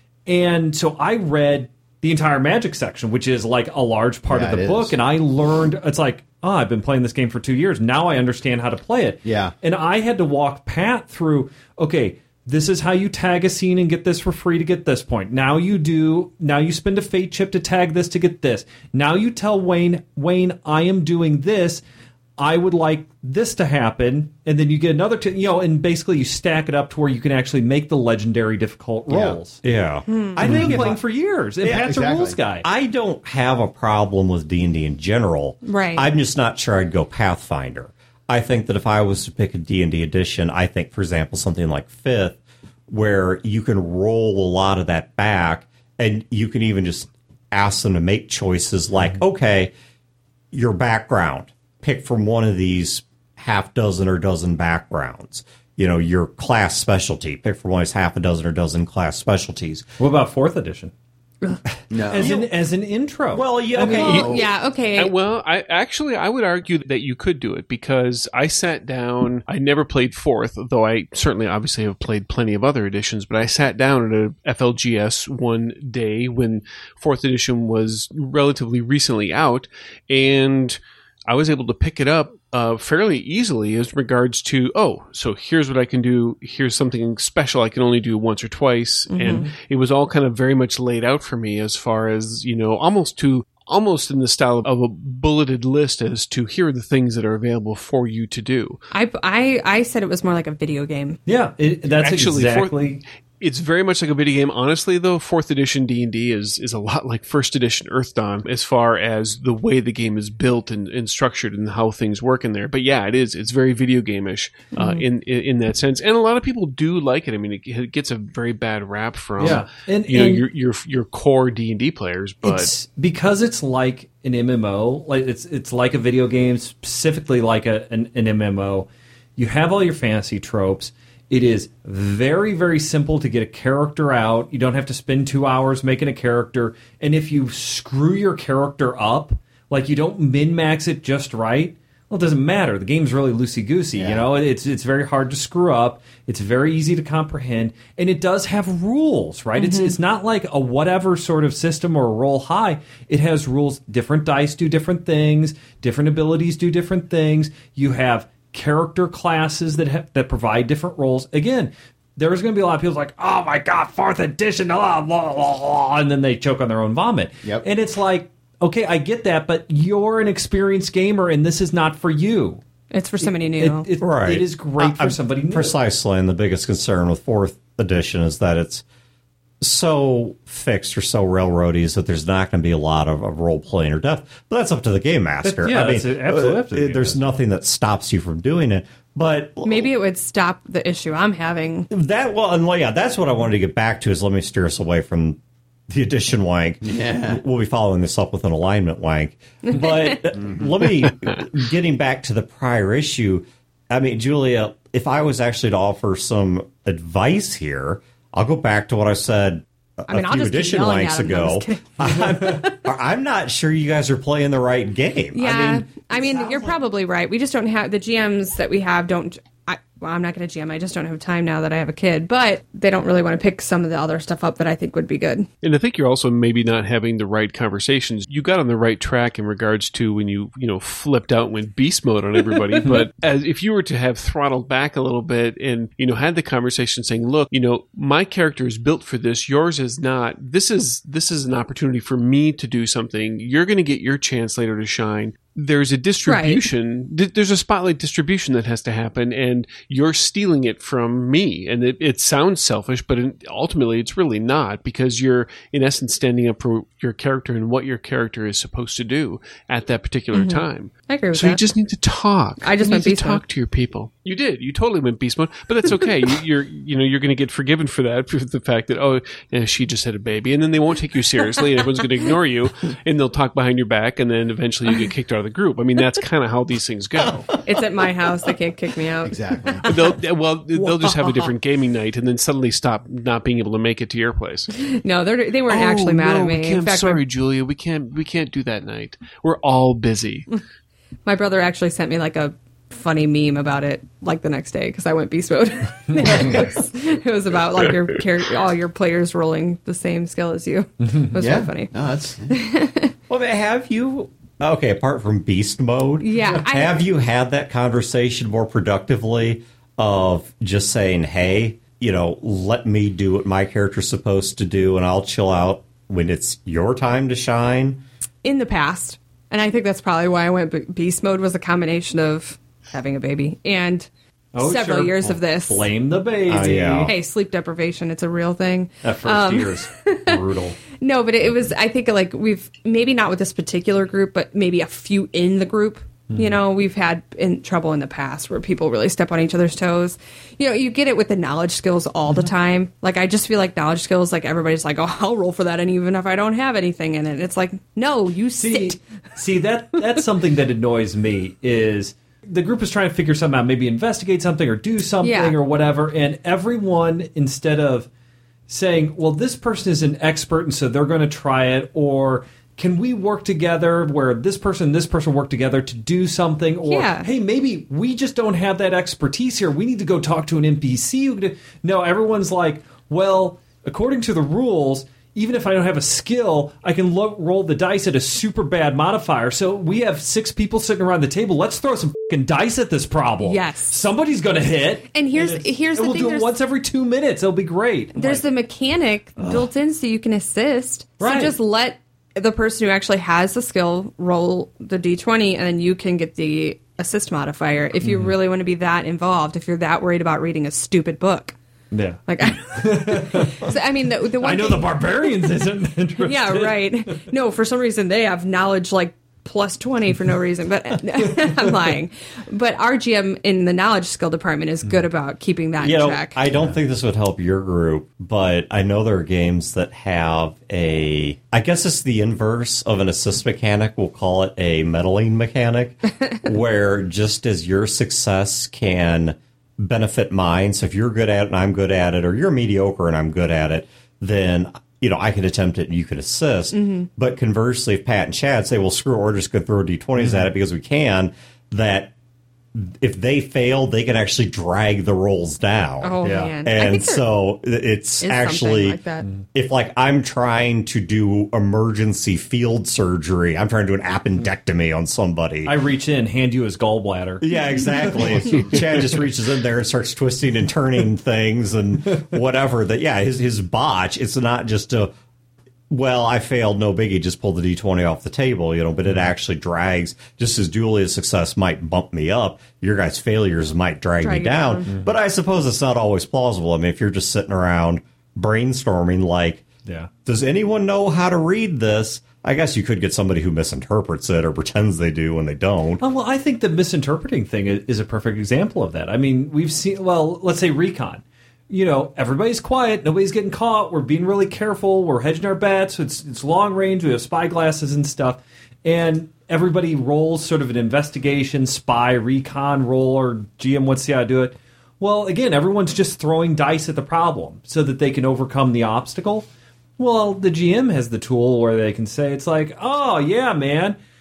and so I read the entire magic section, which is like a large part Yeah, of the it book, is. and I learned it's like, oh, I've been playing this game for two years. Now I understand how to play it. Yeah. And I had to walk Pat through, okay, this is how you tag a scene and get this for free to get this point. Now you do now you spend a fate chip to tag this to get this. Now you tell Wayne, Wayne, I am doing this. I would like this to happen, and then you get another, t- you know, and basically you stack it up to where you can actually make the legendary difficult Yeah. Mm-hmm. rolls. yeah, I I've been think if playing I- for years, and Yeah, Pat's a exactly. rules guy. I don't have a problem with D and D in general. Right. I'm just not sure I'd go Pathfinder. I think that if I was to pick a D and D edition, I think, for example, something like Fifth, where you can roll a lot of that back, and you can even just ask them to make choices like, okay, your background. Pick from one of these half dozen or dozen backgrounds. you know your class specialty. Pick from always half a dozen or dozen class specialties. What about fourth edition? No. As an as an intro. Well, yeah, okay. Well, yeah, okay. Uh, well, I actually I would argue that you could do it because I sat down. I never played fourth, though I certainly obviously have played plenty of other editions. But I sat down at a FLGS one day when fourth edition was relatively recently out, and I was able to pick it up uh, fairly easily as regards to oh, so here's what I can do. Here's something special I can only do once or twice, and it was all kind of very much laid out for me as far as you know, almost to almost in the style of a bulleted list as to here are the things that are available for you to do. I, I I said it was more like a video game. yeah, it, that's Actually, fourth- exactly. it's very much like a video game. Honestly, though, fourth edition D and D is is a lot like first edition Earth Dawn as far as the way the game is built and, and structured and how things work in there. But yeah, it is. It's very video gameish uh, Mm-hmm. in, in in that sense. And a lot of people do like it. I mean, it, it gets a very bad rap from Yeah. And- you know and- your your your core D and D players, but. it's because it's like an MMO, like it's it's like a video game, specifically like a an, an MMO. You have all your fantasy tropes. It is very very simple to get a character out. You don't have to spend 2 hours making a character, and if you screw your character up, like you don't min max it just right, well, it doesn't matter. The game's really loosey goosey. You know, it's it's very hard to screw up. It's very easy to comprehend, and it does have rules, right? It's it's not like a whatever sort of system or a roll high. It has rules. Different dice do different things. Different abilities do different things. You have character classes that have, that provide different roles. Again. There's going to be a lot of people like, oh my god, fourth edition, blah, blah, blah, blah, and then they choke on their own vomit. Yep. And it's like, okay, I get that, but you're an experienced gamer, and this is not for you. It's for somebody new. It, it- Right. it is great for I- somebody new. Precisely, and the biggest concern with fourth edition is that it's so fixed or so railroady is that there's not going to be a lot of, of role playing or depth. But that's up to the game master. yeah, I mean, that's absolutely up to the uh, game there's nothing that stops you from doing it. But Maybe it would stop the issue I'm having. that well, and well, yeah, that's what I wanted to get back to. Is let me steer us away from the edition wank. We'll be following this up with an alignment wank. But uh, let me getting back to the prior issue. I mean, Julia, if I was actually to offer some advice here, I'll go back to what I said. a- I mean, a I'll few just keep edition yelling at wanks him. No, I'm ago, just kidding. I'm, I'm not sure you guys are playing the right game. I Yeah, mean, I mean, you're probably right. We just don't have the GMs that we have. Don't. I, well, I'm not going to GM. I just don't have time now that I have a kid. But they don't really want to pick some of the other stuff up that I think would be good. And I think you're also maybe not having the right conversations. You got on the right track in regards to when you, you know, flipped out and went beast mode on everybody. but as if you were to have throttled back a little bit and, you know, had the conversation saying, look, you know, my character is built for this, yours is not. This is this is an opportunity for me to do something. You're gonna get your chance later to shine. There's a distribution. Th- there's a spotlight distribution that has to happen, and you're stealing it from me. And it, it sounds selfish, but in, ultimately, it's really not because you're, in essence, standing up for your character and what your character is supposed to do at that particular time. I agree with So you that. just need to talk. I just you went need beast to talk mode. to your people. You did. You totally went beast mode, but that's okay. you, you're, you know, you're going to get forgiven for that for the fact that oh, eh, she just had a baby, and then they won't take you seriously, and everyone's going to ignore you, and they'll talk behind your back, and then eventually you get kicked out of the group. I mean, that's kind of how these things go. It's at my house. They can't kick me out. exactly. But they'll, they- well, they'll just have a different gaming night, and then suddenly stop not being able to make it to your place. No, they're, they weren't actually mad at me. We can't, In fact, my- Oh, sorry, Julia, we can't we can't do that night. We're all busy. my brother actually sent me like a funny meme about it like the next day because I went beast mode. it, was, it was about like your char- all your players rolling the same skill as you. It was Yeah. really funny. No, that's Well, but have you? Okay, apart from beast mode, Yeah, I- have you had that conversation more productively of just saying, "Hey, you know, let me do what my character's supposed to do, and I'll chill out when it's your time to shine." in the past, and I think that's probably why I went be- beast mode was a combination of having a baby and Oh, several sure. years of this. Blame the baby. Oh, yeah. Hey, Um, sleep deprivation, it's a real thing. That first year is brutal. No, but it, it was. I think like we've maybe not with this particular group, but maybe a few in the group. Hmm. You know, we've had in trouble in the past where people really step on each other's toes. You know, you get it with the knowledge skills all Mm-hmm. the time. Like I just feel like knowledge skills, like everybody's like, "Oh, I'll roll for that," and even if I don't have anything in it, it's like, "No, you See, sit." see that that's something that annoys me is the group is trying to figure something out, maybe investigate something or do something Yeah. or whatever. And everyone, instead of saying, well, this person is an expert and so they're going to try it, or can we work together where this person and this person work together to do something? Or, Yeah. hey, maybe we just don't have that expertise here. We need to go talk to an NPC. who could-" No, everyone's like, well, according to the rules, even if I don't have a skill, I can lo- roll the dice at a super bad modifier. So we have six people sitting around the table. Let's throw some fucking dice at this problem. Yes. somebody's going to hit. And here's- it's- here's and the we'll thing, do it there's- once every two minutes. It'll be great. I'm There's the like, mechanic built in so you can assist. Right. So just let the person who actually has the skill roll the d20 and then you can get the assist modifier if you really want to be that involved, if you're that worried about reading a stupid book. yeah. Like, I, so, I mean, the, the one I know thing- the barbarians isn't interested. yeah, right. No, for some reason they have knowledge like plus 20 for no reason, but I'm lying. But our GM in the knowledge skill department is good about keeping that you in know, track. I don't think this would help your group, but I know there are games that have a. I guess it's the inverse of an assist mechanic. We'll call it a meddling mechanic, where just as your success can benefit mine. So if you're good at it and I'm good at it, or you're mediocre and I'm good at it, then you know I could attempt it and you could assist. But conversely, if Pat and Chad say, "Well, screw, it, we're just going to throw d20s at it because we can," that if they fail, they can actually drag the rolls down. oh, Yeah. man. I And think there- so it's is actually something like that. Mm. if like I'm trying to do emergency field surgery, I'm trying to do an appendectomy on somebody. I reach in, hand you his gallbladder. yeah, exactly. Chad just reaches in there and starts twisting and turning things and whatever. That yeah, his his botch. It's not just a well, I failed, no biggie. Just pull the d twenty off the table, you know. But it actually drags. Just as Julia's success might bump me up, your guys' failures might drag, Drag me it down. down. But I suppose it's not always plausible. I mean, if you're just sitting around brainstorming, like, Yeah. does anyone know how to read this? I guess you could get somebody who misinterprets it or pretends they do when they don't. Oh, well, I think the misinterpreting thing i- is a perfect example of that. I mean, we've seen, well, let's say recon. You know, everybody's quiet, nobody's getting caught, we're being really careful, we're hedging our bets, it's, it's long range, we have spy glasses and stuff, and everybody rolls sort of an investigation, spy, recon roll, or GM, wants to see how to do it. Well, again, everyone's just throwing dice at the problem so that they can overcome the obstacle. Well, the GM has the tool where they can say, it's like, oh, yeah, man,